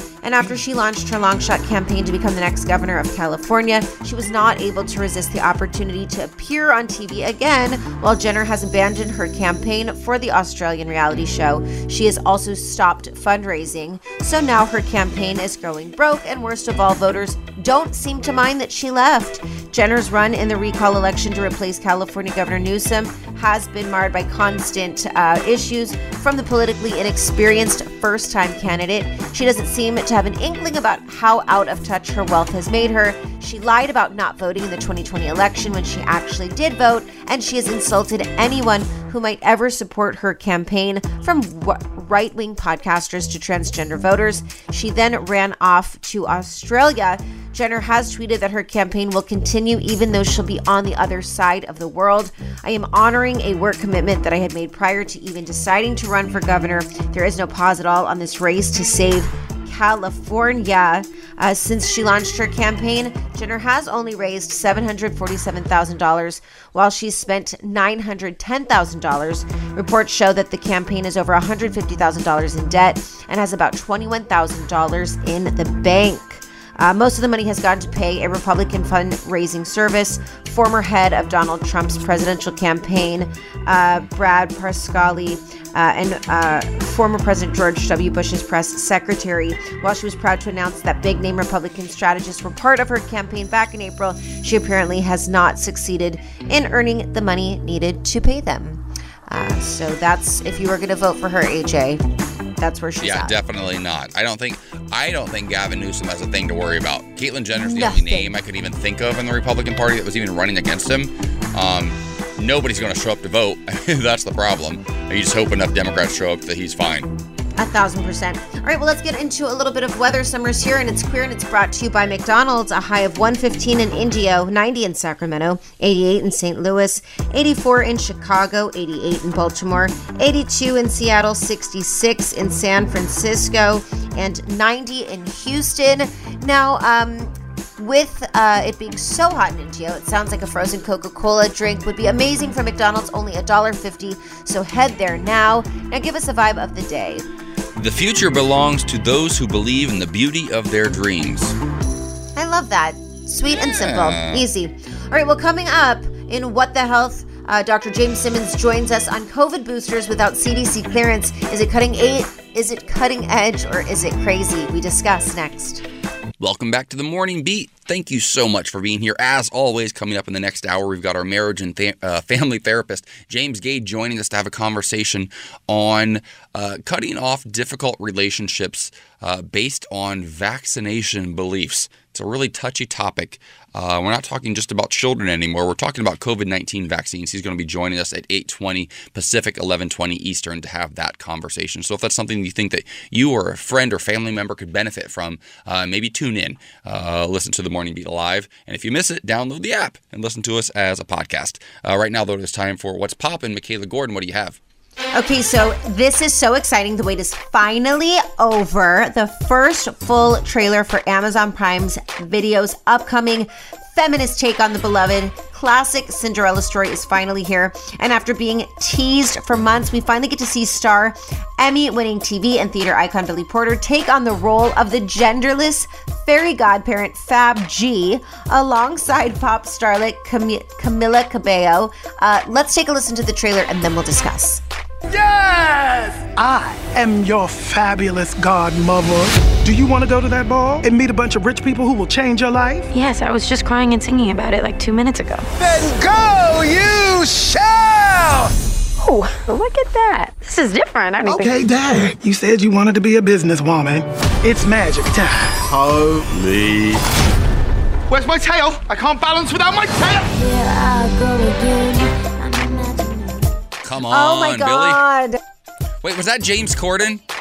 And after she launched her long shot campaign to become the next governor of California, she was not able to resist the opportunity to appear on TV again while Jenner has abandoned her campaign for the Australian reality show. She has also stopped fundraising, so now her campaign is going broke, and worst of all, voters don't seem to mind that she left. Jenner's run in the recall election to replace California Governor Newsom has been marred by constant uh, issues from the politically inexperienced first time candidate. She doesn't seem to have an inkling about how out of touch her wealth has made her. She lied about not voting in the 2020 election when she actually did vote, and she has insulted anyone who might ever support her campaign from right wing podcasters to transgender voters. She then ran off to Australia. Jenner has tweeted that her campaign will continue even though she'll be on the other side of the world. I am honoring a work commitment that I had made prior to even deciding to run for governor. There is no pause at all on this race to save California. Uh, since she launched her campaign, Jenner has only raised $747,000 while she's spent $910,000. Reports show that the campaign is over $150,000 in debt and has about $21,000 in the bank. Uh, most of the money has gone to pay a Republican fundraising service. Former head of Donald Trump's presidential campaign, uh, Brad Parscale, uh, and uh, former President George W. Bush's press secretary. While she was proud to announce that big name Republican strategists were part of her campaign back in April, she apparently has not succeeded in earning the money needed to pay them. Uh, so that's if you were going to vote for her, AJ that's where she's at. yeah, at. definitely not. I don't think I don't think Gavin Newsom has a thing to worry about. Caitlyn Jenner's the Nothing. only name I could even think of in the Republican Party that was even running against him. Um, nobody's going to show up to vote. That's the problem. You just hope enough Democrats show up that he's fine. A thousand percent. All right, well, let's get into a little bit of weather. Summer's here and it's queer, and it's brought to you by McDonald's. A high of 115 in Indio, 90 in Sacramento, 88 in St. Louis, 84 in Chicago, 88 in Baltimore, 82 in Seattle, 66 in San Francisco, and 90 in Houston. Now, um, with uh, it being so hot in Indio, it sounds like a frozen Coca-Cola drink would be amazing for McDonald's, only $1.50. So head there now. Now give us a vibe of the day. The future belongs to those who believe in the beauty of their dreams. I love that. Sweet and simple. Easy. All right, well, coming up in What the Health, uh, Dr. James Simmons joins us on COVID boosters without CDC clearance. Is it cutting eight? Is it cutting edge or is it crazy? We discuss next. Welcome back to the Morning Beat. Thank you so much for being here. As always, coming up in the next hour, we've got our marriage and uh, family therapist, James Guay, joining us to have a conversation on uh, cutting off difficult relationships uh, based on vaccination beliefs. It's a really touchy topic. Uh, we're not talking just about children anymore. We're talking about COVID-19 vaccines. He's going to be joining us at 8:20 Pacific, 11:20 Eastern to have that conversation. So if that's something you think that you or a friend or family member could benefit from, uh, maybe tune in, uh, listen to the Morning Beat live, and if you miss it, download the app and listen to us as a podcast. Uh, right now, though, it's time for what's poppin'. Michaela Gordon, what do you have? Okay, so this is so exciting. The wait is finally over. The first full trailer for Amazon Prime's video's upcoming feminist take on the beloved classic Cinderella story is finally here. And after being teased for months, we finally get to see star Emmy winning TV and theater icon Billy Porter take on the role of the genderless fairy godparent Fab G alongside pop starlet Cam- Camila Cabello. Uh, let's take a listen to the trailer and then we'll discuss. Yes! I am your fabulous godmother. Do you want to go to that ball and meet a bunch of rich people who will change your life? Yes, I was just crying and singing about it like two minutes ago. Then go, you shall! Oh, look at that. This is different. I don't Okay, Dad. You said you wanted to be a businesswoman. It's magic time. Holy. Where's my tail? I can't balance without my tail. Come on, Oh my Billy. god. Wait, was that James Corden?